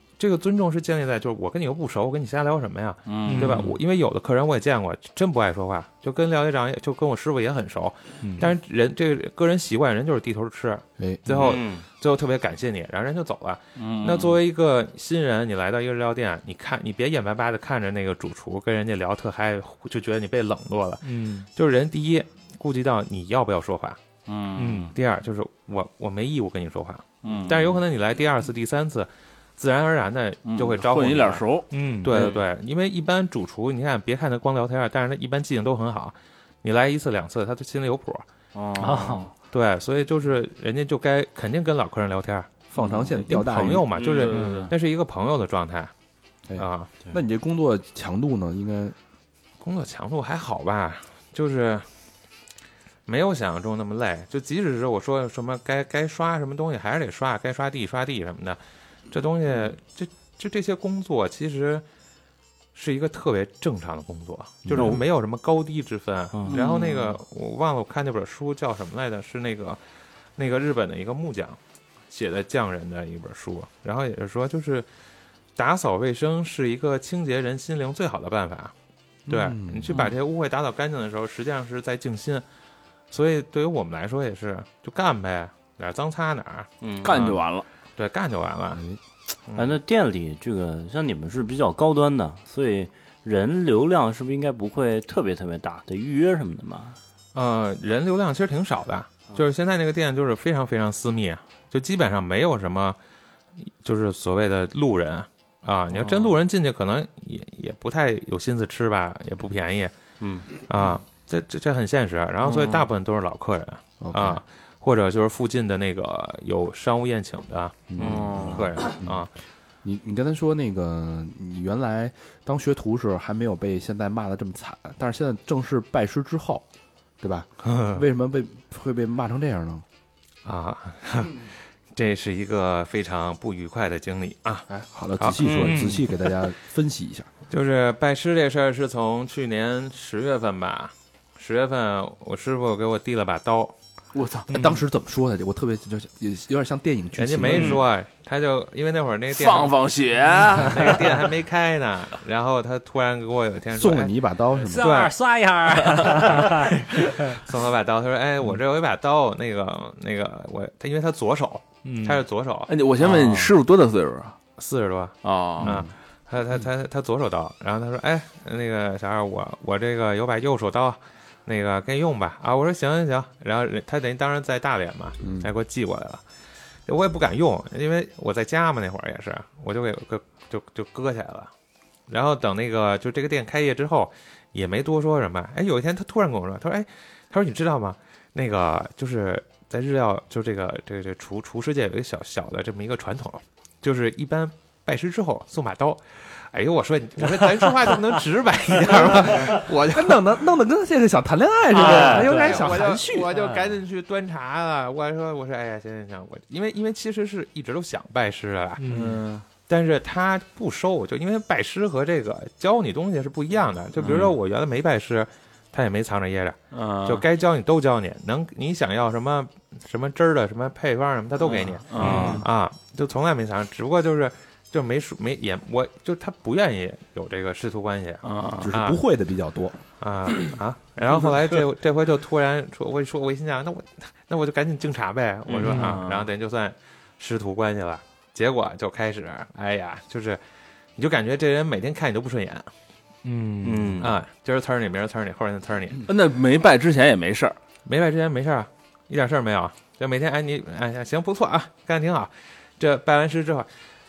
这个尊重是建立在就是我跟你又不熟，我跟你瞎聊什么呀，嗯对吧？我因为有的客人我也见过，真不爱说话，就跟廖学长也就跟我师傅也很熟，嗯但是人这个个人习惯，人就是低头吃，哎，最后、嗯最后特别感谢你，然后人就走了。嗯那作为一个新人，你来到一个日料店，你看你别眼巴巴的看着那个主厨跟人家聊特嗨，就觉得你被冷落了。嗯就是人第一顾及到你要不要说话，嗯第二就是我我没义务跟你说话，嗯，但是有可能你来第二次、第三次，自然而然的就会招呼混一了脸。熟，嗯，对对对，因为一般主厨，你看别看他光聊天儿，但是他一般记性都很好，你来一次两次，他就心里有谱。哦啊，对，所以就是人家就该肯定跟老客人聊天儿，放长线钓大鱼嗯朋友。嘛，啊就是、嗯那是一个朋友的状态哎啊。那你这工作强度呢？应该工作强度还好吧，就是没有想象中那么累。就即使是我说什么该该刷什么东西，还是得刷，该刷地刷地什么的。这东西，这就这些工作，其实是一个特别正常的工作，就是没有什么高低之分。嗯然后那个我忘了，我看那本书叫什么来着？是那个那个日本的一个木匠写的匠人的一本书，然后也是说，就是打扫卫生是一个清洁人心灵最好的办法。对嗯你去把这些污秽打扫干净的时候，实际上是在静心。所以对于我们来说也是，就干呗，哪儿脏擦哪儿，嗯干就完了。嗯对，干就完了。哎，那店里这个像你们是比较高端的，所以人流量是不是应该不会特别特别大？得预约什么的嘛？呃，人流量其实挺少的，就是现在那个店就是非常非常私密，啊就基本上没有什么，就是所谓的路人啊。你要真路人进去，可能也也不太有心思吃吧，也不便宜。嗯啊，这这这很现实。然后所以大部分都是老客人啊，或者就是附近的那个有商务宴请的哦客人啊。你你刚才说那个，你原来当学徒时候还没有被现在骂的这么惨，但是现在正式拜师之后，对 吧？为什么被会被骂成这样呢？啊， 这是一个非常不愉快的经历啊。哎，好了，好仔细说，嗯仔细给大家分析一下。就是拜师这事儿是从去年十月份吧，十月份我师傅给我递了把刀，我操，当时怎么说的？我特别就是也有点像电影剧嗯人家情，没说啊，他就因为那会儿那个店放放血， 啊那个店还没开呢，然后他突然给我有一天说送了哎你一把刀是吗？刷一下刷一下，送我把刀，他说哎我这有一把刀，那个那个我他因为他左手，嗯他是左手哎，你我先问你师傅多大岁数啊？四十多，啊，啊，他他他他左手刀，然后他说，哎，那个小二，我我这个有把右手刀，那个给你用吧。啊，我说行行行，然后人他等于当时在大连嘛，他给我寄过来了，我也不敢用，因为我在家嘛那会儿也是，我就给给就就搁起来了。然后等那个就这个店开业之后，也没多说什么。哎，有一天他突然跟我说，他说，哎，他说你知道吗？那个就是在日料，就这个这个这个厨厨师界有一个小小的这么一个传统，就是一般拜师之后送把刀。哎呦，我说你，我说咱说话就不能直白一点 吗？我就。弄得弄得跟现在想谈恋爱似哎的，对有点想想含蓄。啊我就赶紧去端茶了。我还说，我说，哎呀，行行行，我因为因为其实是一直都想拜师的啦，嗯但是他不收，就因为拜师和这个教你东西是不一样的。就比如嗯说我原来没拜师，他也没藏着掖着，啊嗯就该教你都教你，能你想要什么什么汁儿的、什么配方什么，他都给你、嗯啊啊，就从来没藏着，只不过就是就没说没也我就他不愿意有这个师徒关系啊只是不会的比较多，啊啊，然后后来这这回就突然说，我一说我一心想，那我那我就赶紧敬茶呗，我说啊，然后等于就算师徒关系了。结果就开始，哎呀，就是你就感觉这人每天看你都不顺眼嗯，嗯，啊，今儿呲儿你，明儿呲儿你，后天呲儿你，那没拜之前也没事儿，没拜之前没事儿啊，一点事儿没有啊，就每天哎你哎行不错啊，干得挺好。这拜完师之后，